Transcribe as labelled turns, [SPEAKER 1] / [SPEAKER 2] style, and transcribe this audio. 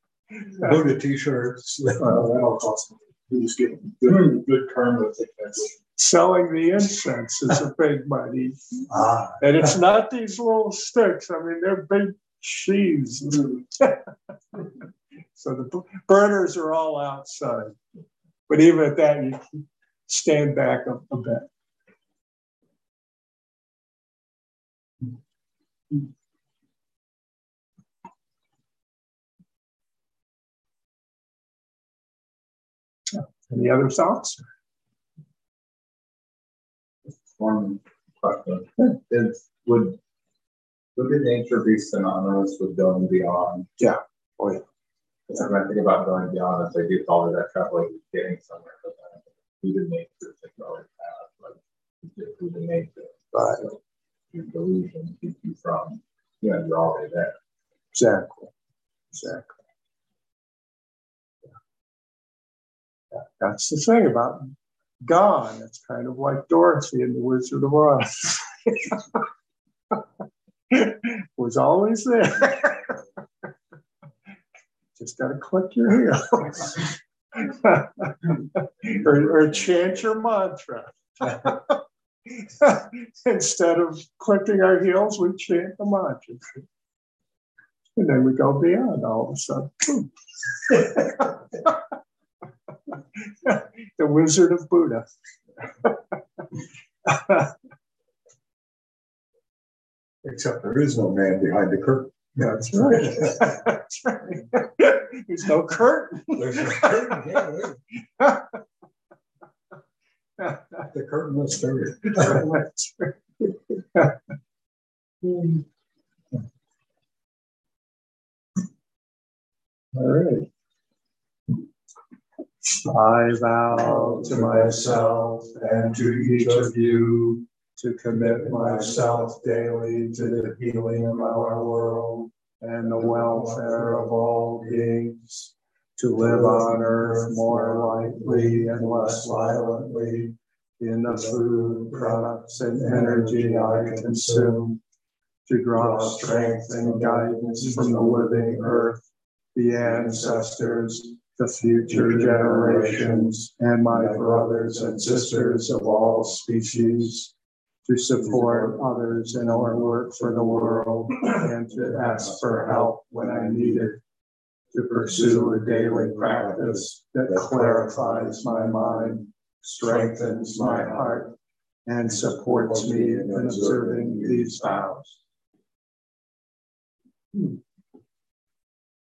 [SPEAKER 1] Buddha t-shirts.
[SPEAKER 2] Well, that'll cost me. You just get good, good karma.
[SPEAKER 3] Selling the incense is a big money.
[SPEAKER 1] Ah,
[SPEAKER 3] And it's not these little sticks. I mean, they're big, She's. so the burners are all outside. But even at that, you stand back a, a bit. Any other thoughts?
[SPEAKER 4] One would, Buddha nature be synonymous with going beyond?
[SPEAKER 3] Yeah. Oh, yeah.
[SPEAKER 4] Because when I think about going beyond, if I do follow that travel, like getting somewhere, but then Buddha nature going past, like Buddha nature.
[SPEAKER 3] Right.
[SPEAKER 4] So your delusion keeps you from, you know, you're already there.
[SPEAKER 3] Exactly. Exactly. Yeah. That's the thing about gone. It's kind of like Dorothy in The Wizard of Oz. was always there. Just got to click your heels or, or chant your mantra. Instead of clicking our heels, we chant the mantra. And then we go beyond all of a sudden. the Wizard of Buddha.
[SPEAKER 1] Except there is no man behind the curtain.
[SPEAKER 3] That's right. That's right. There's no curtain.
[SPEAKER 1] There's no curtain. Yeah, the curtain was stirred.
[SPEAKER 3] That's right. All right. I vow to myself and to each of you to commit myself daily to the healing of our world and the welfare of all beings, to live on earth more lightly and less violently in the food, products, and energy I consume, to draw strength and guidance from the living earth, the ancestors, the future generations, and my brothers and sisters of all species, to support others in our work for the world, and to ask for help when I need it, to pursue a daily practice that clarifies my mind, strengthens my heart, and supports me in observing these vows.